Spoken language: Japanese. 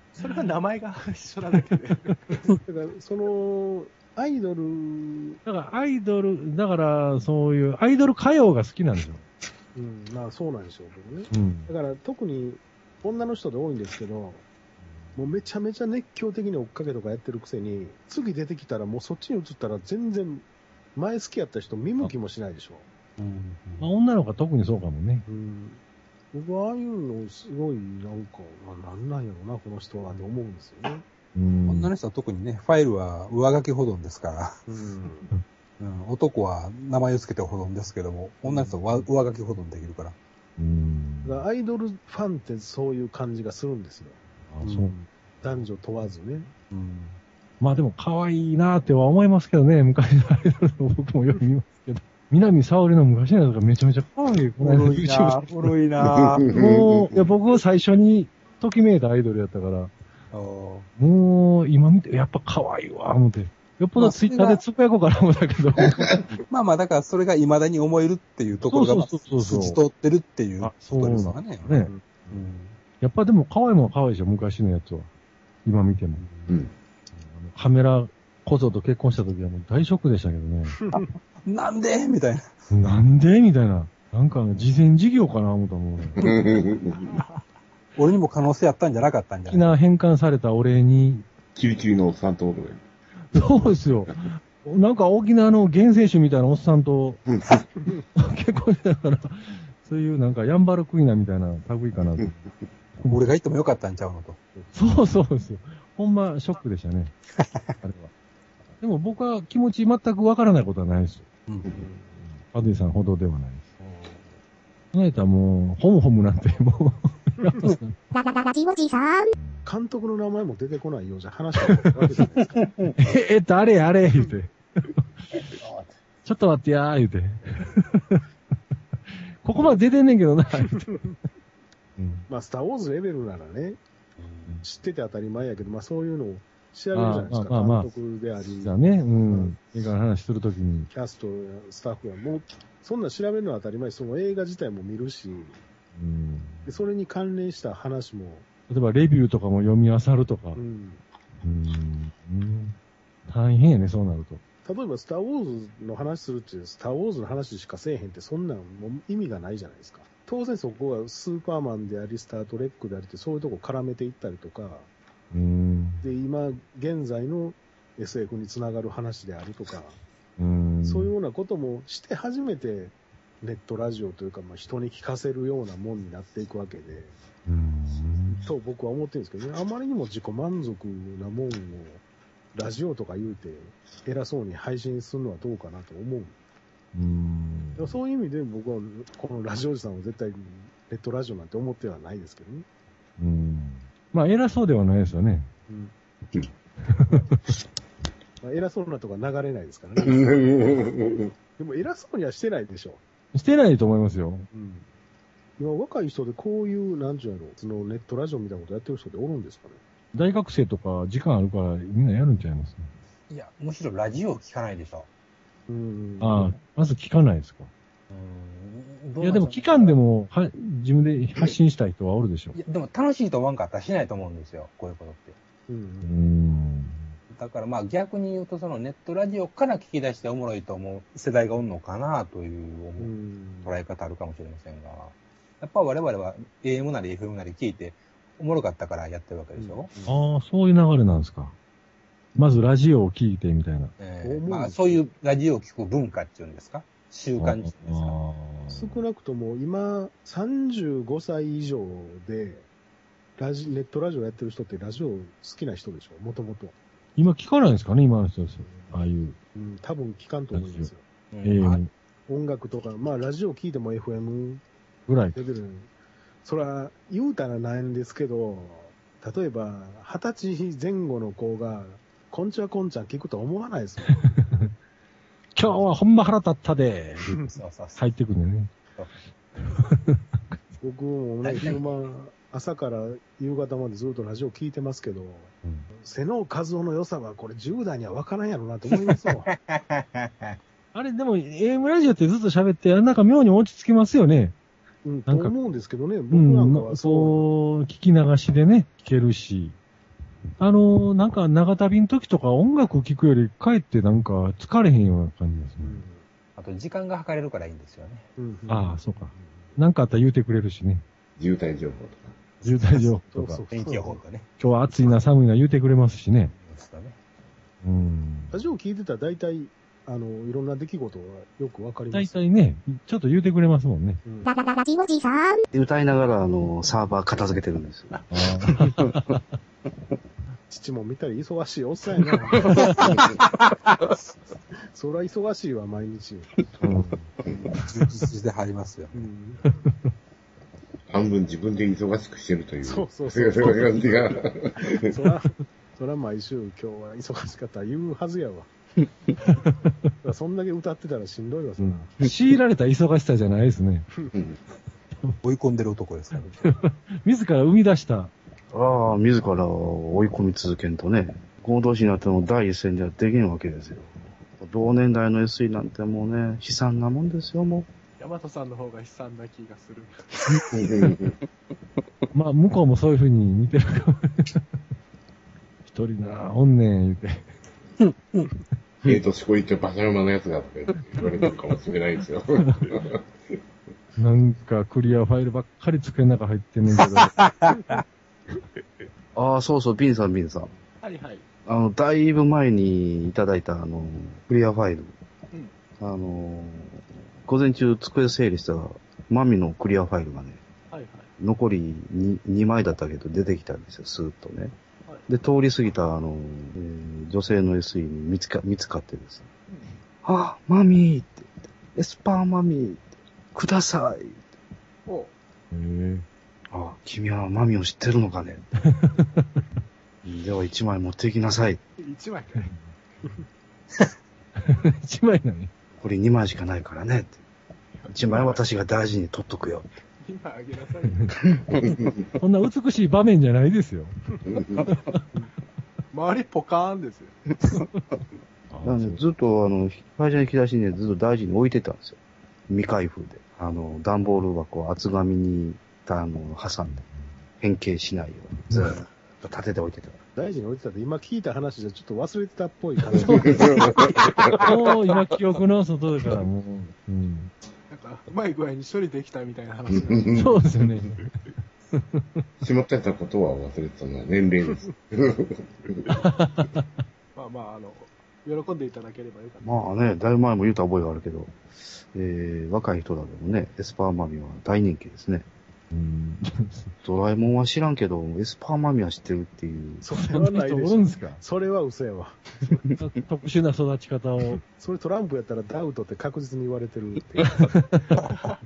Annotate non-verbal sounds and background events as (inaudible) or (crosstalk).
それは名 (laughs) 前が一緒なだけでで。すか。だから、その、アイドル、だからアイドル、だからそういう、アイドル歌謡が好きなんでしょ。うん、まあそうなんでしょうけどね。うんだ。から特に女の人で多いんですけど、もうめちゃめちゃ熱狂的に追っかけとかやってるくせに、次出てきたらもうそっちに移ったら全然、前好きやった人見向きもしないでしょ。うんまあ、女の子は特にそうかもね。うん。僕はああいうのすごいなんか、あなんなんやろな、この人はって思うんですよね。うん。女の人は特にね、ファイルは上書き保存ですから、うん。うん、男は名前を付けて保存ですけども、女の人は上上書き保存できるから。うん。だからアイドルファンってそういう感じがするんですよ。あそう。男女問わずね。うんまあでも可愛いなーっては思いますけどね、昔のアイドルの僕もよく見ますけど。南沙織の昔のやつがめちゃめちゃ可愛い。この間 YouTube 古いなぁもう、いや僕は最初にときめいたアイドルやったから、おーもう今見て、やっぱ可愛いわ、思って。よっぽどツイッターでつぶやこうかな思ったけど。まあまあ、だからそれが未だに思えるっていうところが、まあそうそうそうそう筋通ってるっていうあこそうとなんでですすからね。ね。うん (laughs) やっぱでも可愛いもんは可愛いでしょ、昔のやつは。今見ても。うん。カメラ小僧と結婚した時はもう大ショックでしたけど (laughs) ね。なんでみたいな。なんでみたいな。なんか、事前事業かな思ったもん。俺俺にも可能性あったんじゃなかったんじゃ沖ない縄返還されたお礼に。キリキリのおっさんと、とかそうですよ。なんか沖縄の原選手みたいなおっさんと (laughs) 結婚してたから、そういうなんかヤンバルクイナみたいな類かなと。俺が行ってもよかったんちゃうのと。そうそうですよ。ほんまショックでした (laughs) ね。あれは。でも僕は気持ち全くわからないことはないですよ。うんアディさんほどではないです。その人はもう、ホムホムなんてもう、やっ (laughs) ぱララララジオジさーん。監督の名前も出てこないようじゃ話してるわけじゃないですか。え、えっと、あれあれ、言うて。 (laughs) ちょっと待ってやー、言うて。 (laughs) ここまで出てんねんけど (laughs) な、言うて。うんまあ、スター・ウォーズレベルならね、知ってて当たり前やけど、まあそういうのを調べるじゃないですか。ああまあまあ監督であり、じゃあね、うん。映画の話するときに。キャストやスタッフや、もう、そんなん調べるのは当たり前、その映画自体も見るし、うんでそれに関連した話も、例えば、レビューとかも読み漁るとか。ううんん。うん大変やね、そうなると。例えば、スター・ウォーズの話するっていう、スター・ウォーズの話しかせえへんって、そんなんもう意味がないじゃないですか。当然そこはスーパーマンであり、スター・トレックでありって、そういうとこ絡めていったりとか、うん。で、今、現在の SF につながる話であるとか、うんそういうようなこともして初めて、ネットラジオというか、まあ、人に聞かせるようなもんになっていくわけで、うんと僕は思ってるんですけどね、あまりにも自己満足なもんを、ラジオとか言うて、偉そうに配信するのはどうかなと思う。うんだからそういう意味で僕は、このラジオおじさんは絶対、ネットラジオなんて思ってはないですけどね。うんまあ、偉そうではないですよね。うんうん (laughs) まあ偉そうなとか流れないですからね。 (laughs) でも偉そうにはしてないでしょ。してないと思いますよ。うん。今、若い人でこういう、なんちゅうやろ、そのネットラジオみたいなことやってる人っておるんですかね。大学生とか時間あるからみんなやるんちゃいます、いや、むしろラジオを聞かないでしょ。うん。ああ、まず聞かないですか。うんいや、でも期間で。もは自分で発信したい人はおるでしょい。や、でも楽しいと思わんかったらしないと思うんですよ。こういうことって。う。うんん。だからまあ逆に言うと、そのネットラジオから聞き出しておもろいと思う世代がおんのかなというう。思うん捉え方あるかもしれませんが、やっぱ我々は AM なり FM なり聞いて、おもろかったからやってるわけでしょ、ああ、そういう流れなんですか。まずラジオを聞いてみたいな。え思うえんですまあそういうラジオを聞く文化っていうんですか習慣っていうんですあか少なくとも今、35歳以上で、ラジ、ネットラジオやってる人ってラジオ好きな人でしょもともと。あ今聞かないんですかね、今の人です。ああいう。うん、多分聞かんと思いますよ。うんええはい。音楽とか、まあラジオ聞いても FM ぐらい。レベルにそら、言うたらなんですけど、例えば、二十歳前後の子が、こんちゃこんちゃ聞くとは思わないです今日はほんま腹立ったで、もんそうそうそう。入ってくるんだよね。僕もはね、い昼間、朝から夕方までずっとラジオ聞いてますけど、うん瀬能和夫の良さはこれ10代には分からんやろなと思いますよ。 (laughs) あれ、でも、AM ラジオってずっと喋って、なんか妙に落ち着きますよね。うん、となんか思うんですけどね、僕うなんかん、はそう。そう、聞き流しでね、聞けるし。あのー、なんか長旅の時とか音楽聞くより、かえってなんか疲れへんような感じですうねん。あと、時間が測れるからいいんですよね。うんうんああ、そうか。なんかあったら言うてくれるしね。渋滞情報とか。渋滞情報とか。そうそう天気予報とね。今日は暑いな、寒いな言うてくれますしね。そうだね。うん。ラジオ聞いてたら大体、あの、いろんな出来事がよく分かりま大す。体ね、ちょっと言うてくれますもんね。うんララララジオジさん歌いながら、あの、サーバー片付けてるんですよ。父も見たり忙しいおっさん (laughs) やな。そら忙しいわ、毎日。 (laughs) うん充実して入りますよ。うん、半分自分で忙しくしてるという。そうそうそうそういう感じが。そら、そら毎週今日は忙しかったら言うはずやわ。そんだけ歌ってたらしんどいわ、そら。うん強いられた忙しさじゃないですね。うん追い込んでる男ですから。 (laughs) 自ら生み出した。ああ、自らを追い込み続けんとね、合同士になっても第一線ではできんわけですよ。同年代の SE なんてもうね、悲惨なもんですよ、も大和さんの方が悲惨な気がする。まあ、向こうもそういう風に見てるかも。一人な、おんねん、言うて。 (laughs) えっと、しこいってバシャルマのやつがとか言われてるかもしれないですよ。なんか、クリアファイルばっかり机の中入ってんねんけど。あう。ああ、そうそう、ビンさん、ビンさん。はいはい。あの、だいぶ前にいただいた、あの、クリアファイル。あの、午前中机整理したら、マミのクリアファイルがね、はいはい。残り 2, 2枚だったけど出てきたんですよ、スーッとね。はいで、通り過ぎた、あの、えー女性の SE に見つか、見つかってですね。あ、マミーって言ってエスパーマミーってください。おえあ、君はマミを知ってるのか (laughs) ねでは1枚持っていきなさい。一枚かい。一枚なのに。これ2枚しかないからねって。1枚私が大事に取っとくよ。今あげなさい。こんな美しい場面じゃないです (laughs) よ。周りポカーンですよ。なんでずっとあの、会社に引き出しにね、ずっと大事に置いてたんですよ。未開封で。あの、段ボール箱を厚紙に、あの、挟んで、変形しないように、ずーっと立てておいてた。大事に置いてたって、今聞いた話じゃちょっと忘れてたっぽい感じ。もう、今、記憶の外だから、もう。うん、なんか、うまい具合に処理できたみたいな話が。 (laughs) そうですよね。しまってたことは忘れてたのは年齢です。まあまあ、あの、喜んでいただければよかった。まあね、だいぶ前も言うた覚えがあるけど、えー、若い人らでもね、エスパーマミは大人気ですね。うん、ドラえもんは知らんけど、エスパーマミは知ってるっていう。それそはんなない人おでるしょ。んですかそれは嘘やわ。特殊な育ち方を。それトランプやったらダウトって確実に言われてるって。